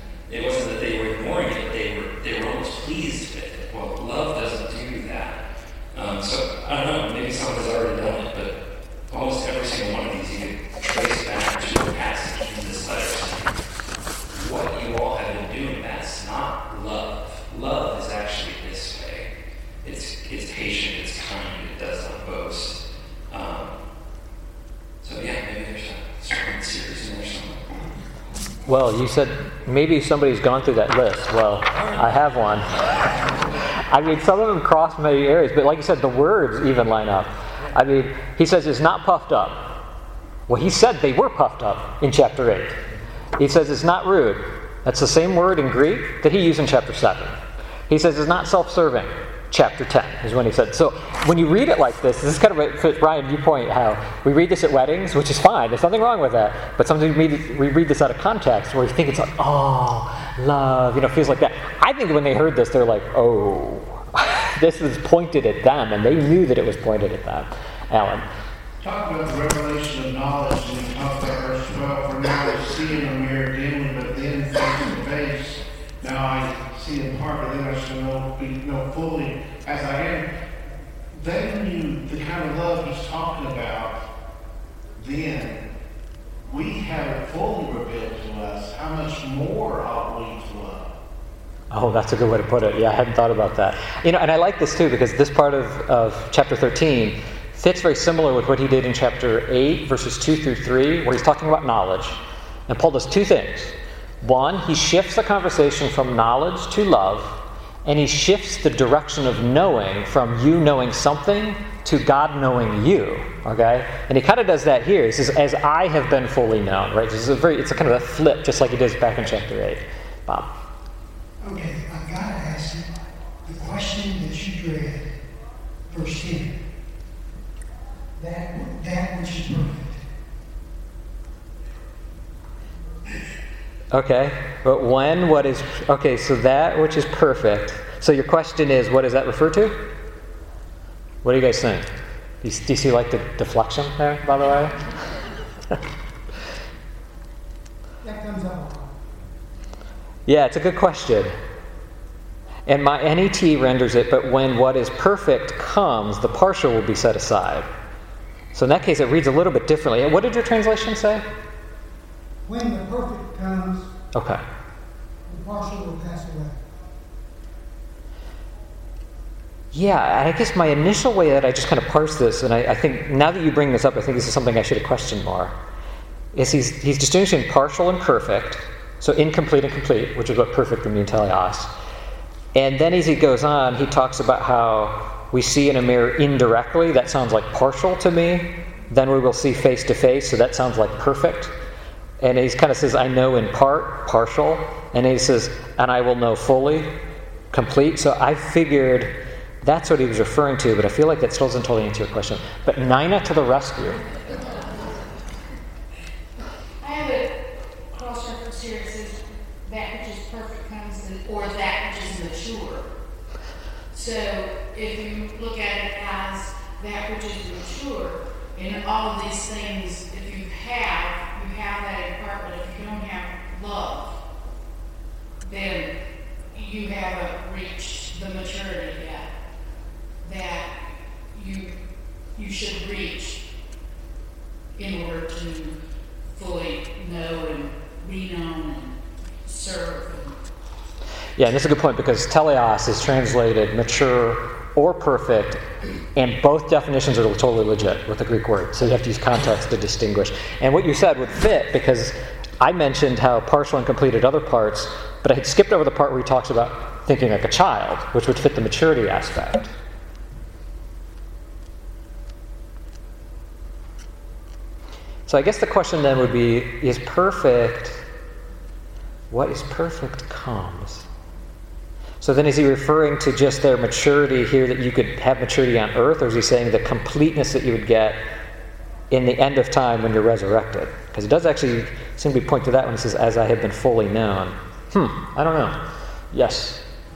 It wasn't that they were ignoring it; they were they were almost pleased with it. Well, love doesn't do that. Um, so I don't know. Maybe someone has already done it, but almost every single one of these you can trace back to a passage in this letter. saying, What you all have been doing, that's not love. Love is actually this way. It's it's patient. It's kind. It does not boast. Um, so yeah, maybe there's a certain series in there somewhere. Well, you said maybe somebody's gone through that list. Well, I have one. I mean, some of them cross many areas, but like you said, the words even line up. I mean, he says it's not puffed up. Well, he said they were puffed up in chapter 8. He says it's not rude. That's the same word in Greek that he used in chapter 7. He says it's not self serving. Chapter 10 is when he said. So when you read it like this, this is kind of a, Brian, you point how we read this at weddings, which is fine. There's nothing wrong with that. But sometimes we read, we read this out of context where we think it's like, oh, love, you know, feels like that. I think when they heard this, they're like, oh, this is pointed at them, and they knew that it was pointed at them. Alan. Talk about the revelation of knowledge, and we talked about verse 12. For now see in a mirror dimly, but then face to face. Now I see in part, but then I shall know, be, know fully as I am. They knew the kind of love he's talking about then. We have it fully revealed to us. How much more ought we to love? Oh, that's a good way to put it. Yeah, I hadn't thought about that. You know, and I like this too because this part of, of chapter 13 fits very similar with what he did in chapter 8, verses 2 through 3, where he's talking about knowledge. And Paul does two things. One, he shifts the conversation from knowledge to love, and he shifts the direction of knowing from you knowing something to God knowing you. Okay? And he kind of does that here. He says, as I have been fully known, right? This is a very it's a kind of a flip, just like he does back in chapter 8. Bob. Okay, I've got to ask you the question that you read, verse 10. That, that which is perfect. Okay, but when what is okay? So that which is perfect. So your question is, what does that refer to? What do you guys think? Do you, do you see like the deflection there, by the way? That comes out. yeah, it's a good question. And my NET renders it, but when what is perfect comes, the partial will be set aside. So in that case, it reads a little bit differently. What did your translation say? When the perfect comes, Okay. the partial will pass away. Yeah, and I guess my initial way that I just kind of parsed this, and I, I, think now that you bring this up, I think this is something I should have questioned more, is he's, he's distinguishing partial and perfect, so incomplete and complete, which is what perfect would mean teleos. And then as he goes on, he talks about how we see in a mirror indirectly, that sounds like partial to me. Then we will see face to face, so that sounds like perfect. And he kind of says, I know in part, partial. And he says, and I will know fully, complete. So I figured that's what he was referring to, but I feel like that still doesn't totally answer your question. But Nina to the rescue. I have a cross reference here that says that which is perfect comes, or that which is mature. So if you look at it as that which is mature, in all of these things, if you have, have that but if you don't have love, then you haven't reached the maturity yet that you you should reach in order to fully know and be known and serve. And Yeah, and that's a good point because teleos is translated mature or perfect, and both definitions are totally legit with the Greek word. So you have to use context to distinguish. And what you said would fit because I mentioned how partial and complete at other parts, but I had skipped over the part where he talks about thinking like a child, which would fit the maturity aspect. So I guess the question then would be is perfect, what is perfect comes? So then is he referring to just their maturity here that you could have maturity on earth, or is he saying the completeness that you would get in the end of time when you're resurrected? Because it does actually seem to point to that when he says, as I have been fully known. Hmm, I don't know. Yes.